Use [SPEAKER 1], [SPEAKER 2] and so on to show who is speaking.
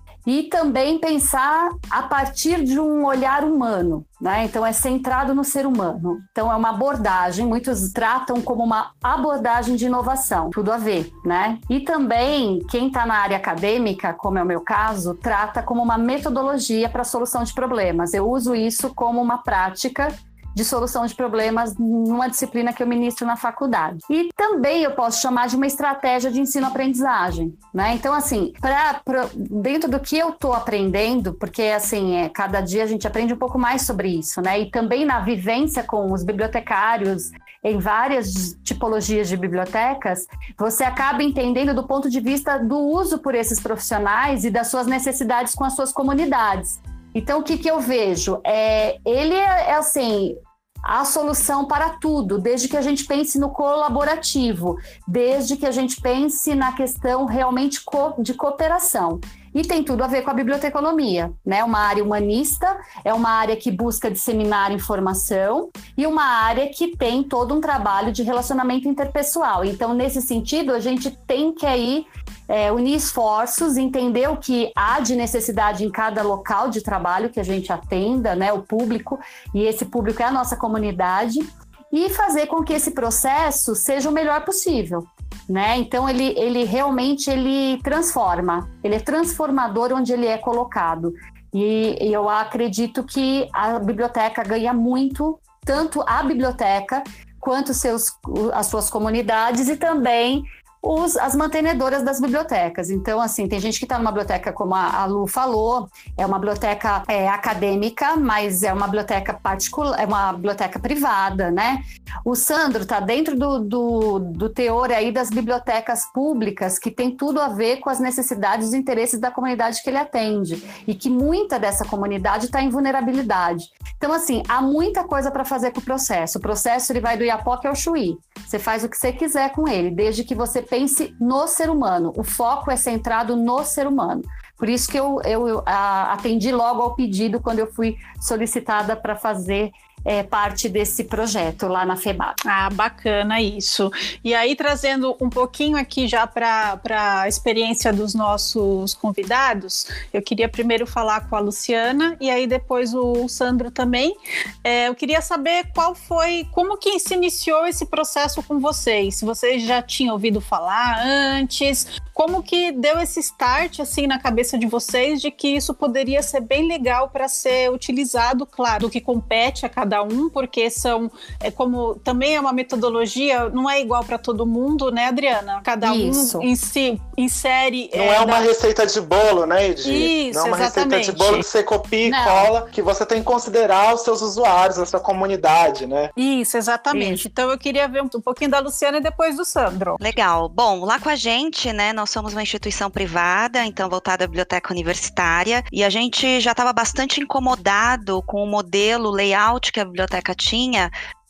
[SPEAKER 1] E também pensar a partir de um olhar humano, né? Então é centrado no ser humano. Então é uma abordagem, muitos tratam como uma abordagem de inovação, tudo a ver, né? E também quem está na área acadêmica, como é o meu caso, trata como uma metodologia para a solução de problemas. Eu uso isso como uma prática de solução de problemas numa disciplina que eu ministro na faculdade. E também eu posso chamar de uma estratégia de ensino-aprendizagem, né? Então, assim, pra, pra, dentro do que eu estou aprendendo, porque, assim, é, cada dia a gente aprende um pouco mais sobre isso, né? E também na vivência com os bibliotecários em várias tipologias de bibliotecas, você acaba entendendo do ponto de vista do uso por esses profissionais e das suas necessidades com as suas comunidades. Então, o que, que eu vejo? É, ele é, é assim, a solução para tudo, desde que a gente pense no colaborativo, desde que a gente pense na questão realmente de cooperação. E tem tudo a ver com a biblioteconomia, né? Uma área humanista, é uma área que busca disseminar informação e uma área que tem todo um trabalho de relacionamento interpessoal. Então, nesse sentido, a gente tem que aí é, unir esforços, entender o que há de necessidade em cada local de trabalho que a gente atenda, né, o público, e esse público é a nossa comunidade, e fazer com que esse processo seja o melhor possível. Né? Então ele, ele realmente ele transforma, ele é transformador onde ele é colocado. E, e eu acredito que a biblioteca ganha muito, tanto a biblioteca quanto seus, as suas comunidades e também os, as mantenedoras das bibliotecas. Então, assim, tem gente que está numa biblioteca, como a, a, Lu falou, é uma biblioteca é, acadêmica, mas é uma biblioteca particular, é uma biblioteca privada, né? O Sandro está dentro do, do, do, teor aí das bibliotecas públicas, que tem tudo a ver com as necessidades e interesses da comunidade que ele atende, e que muita dessa comunidade está em vulnerabilidade. Então, assim, há muita coisa para fazer com o processo. O processo ele vai do Iapoque ao Chuí. Você faz o que você quiser com ele, desde que você pense no ser humano. O foco é centrado no ser humano. Por isso que eu, eu a, atendi logo ao pedido quando eu fui solicitada para fazer é, parte desse projeto lá na FEBAP.
[SPEAKER 2] Ah, bacana isso. E aí, trazendo um pouquinho aqui já para a experiência dos nossos convidados, eu queria primeiro falar com a Luciana e aí depois o Sandro também. É, eu queria saber qual foi, como que se iniciou esse processo com vocês? Se vocês já tinham ouvido falar antes, como que deu esse start assim na cabeça de vocês de que isso poderia ser bem legal para ser utilizado, claro, do que compete a cada cada um, porque são, é, como também é uma metodologia, não é igual para todo mundo, né, Adriana? Cada Isso. um em si insere.
[SPEAKER 3] Não é, é uma da... receita de bolo, né, Edi?
[SPEAKER 2] Isso,
[SPEAKER 3] não é uma
[SPEAKER 2] exatamente.
[SPEAKER 3] receita de bolo que você copia e não. cola, que você tem que considerar os seus usuários, a sua comunidade, né?
[SPEAKER 2] Isso, exatamente. Isso. Então eu queria ver um, um pouquinho da Luciana e depois do Sandro.
[SPEAKER 4] Legal. Bom, lá com a gente, né, nós somos uma instituição privada, então voltada à biblioteca universitária, e a gente já estava bastante incomodado com o modelo, layout que que a biblioteca tinha,